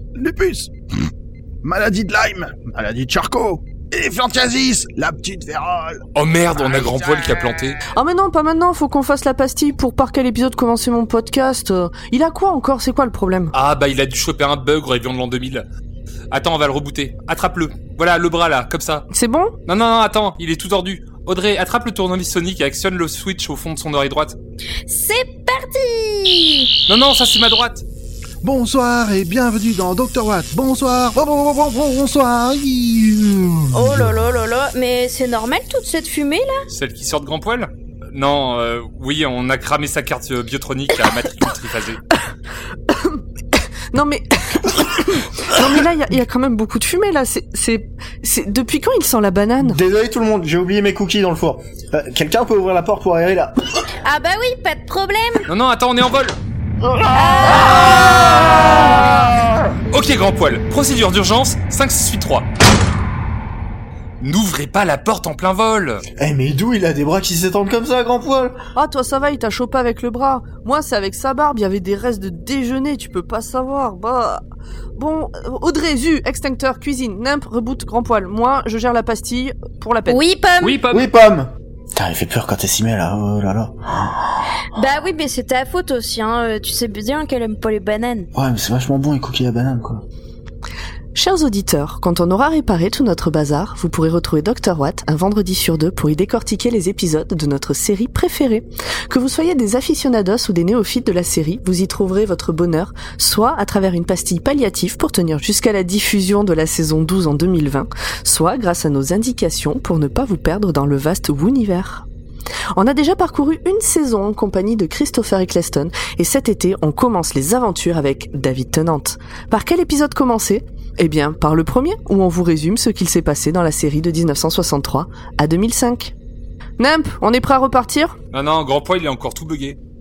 Lupus. Maladie de Lyme. Maladie de Charcot. Et Flantiasis, la petite vérole. Oh merde, on a grand poil qui a planté. Ah mais non, pas maintenant, faut qu'on fasse la pastille pour par quel épisode commencer mon podcast. Euh, Il a quoi encore C'est quoi le problème Ah bah il a dû choper un bug réveillon de l'an 2000. Attends, on va le rebooter. Attrape-le. Voilà, le bras là, comme ça. C'est bon Non, non, non, attends, il est tout tordu. Audrey, attrape le tournevis Sonic et actionne le switch au fond de son oreille droite. C'est parti Non, non, ça c'est ma droite. Bonsoir et bienvenue dans Dr Watt. Bonsoir. Bon, bon, bon, bon, bon, bonsoir. Oh là là là là, mais c'est normal toute cette fumée là Celle qui sort de grand poil Euh, Non, euh, oui, on a cramé sa carte euh, biotronique à matricule triphasée. Non mais... non mais là, il y a- il y, a quand même beaucoup de fumée là. C'est, c'est, c'est- Depuis quand il sent la banane Désolé tout le monde, j'ai oublié mes cookies dans le four. Euh, Quelqu'un peut ouvrir la porte pour aérer là Ah bah oui, pas de problème Non, non, attends, on est en vol. Ok, grand poil. Procédure d'urgence 5683. N'ouvrez pas la porte en plein vol. Eh mais d'où il a des bras qui s'étendent comme ça, grand poil Ah toi ça va, il t'a chopé avec le bras. Moi c'est avec sa barbe, il y avait des restes de déjeuner, tu peux pas savoir. Bah... Bon, euh, Audrey, ZU, extincteur, cuisine, nimp, reboot, grand poil. Moi, je gère la pastille pour la peine. Ah Oui, Pomme Ah, Oui, Pam. Oui, Pomme Putain, il fait peur quand elle s'y met là, oh là là. Bah oui, mais c'est ta faute aussi, hein. euh, Tu sais bien qu'elle aime pas les bananes. Ouais, mais c'est vachement bon les cookies à banane quoi. Chers auditeurs, quand on aura réparé tout notre bazar, vous pourrez retrouver Dr. Watt un vendredi sur deux pour y décortiquer les épisodes de notre série préférée. Que vous soyez des aficionados ou des néophytes de la série, vous y trouverez votre bonheur, soit à travers une pastille palliative pour tenir jusqu'à la diffusion de la saison 12 en 2020, soit grâce à nos indications pour ne pas vous perdre dans le vaste univers. On a déjà parcouru une saison en compagnie de Christopher Eccleston et cet été on commence les aventures avec David Tennant. Par quel épisode commencer eh bien, par le premier, où on vous résume ce qu'il s'est passé dans la série de 1963 à 2005. Nimp, on est prêt à repartir Non, non, grand poil, il est encore tout bugué.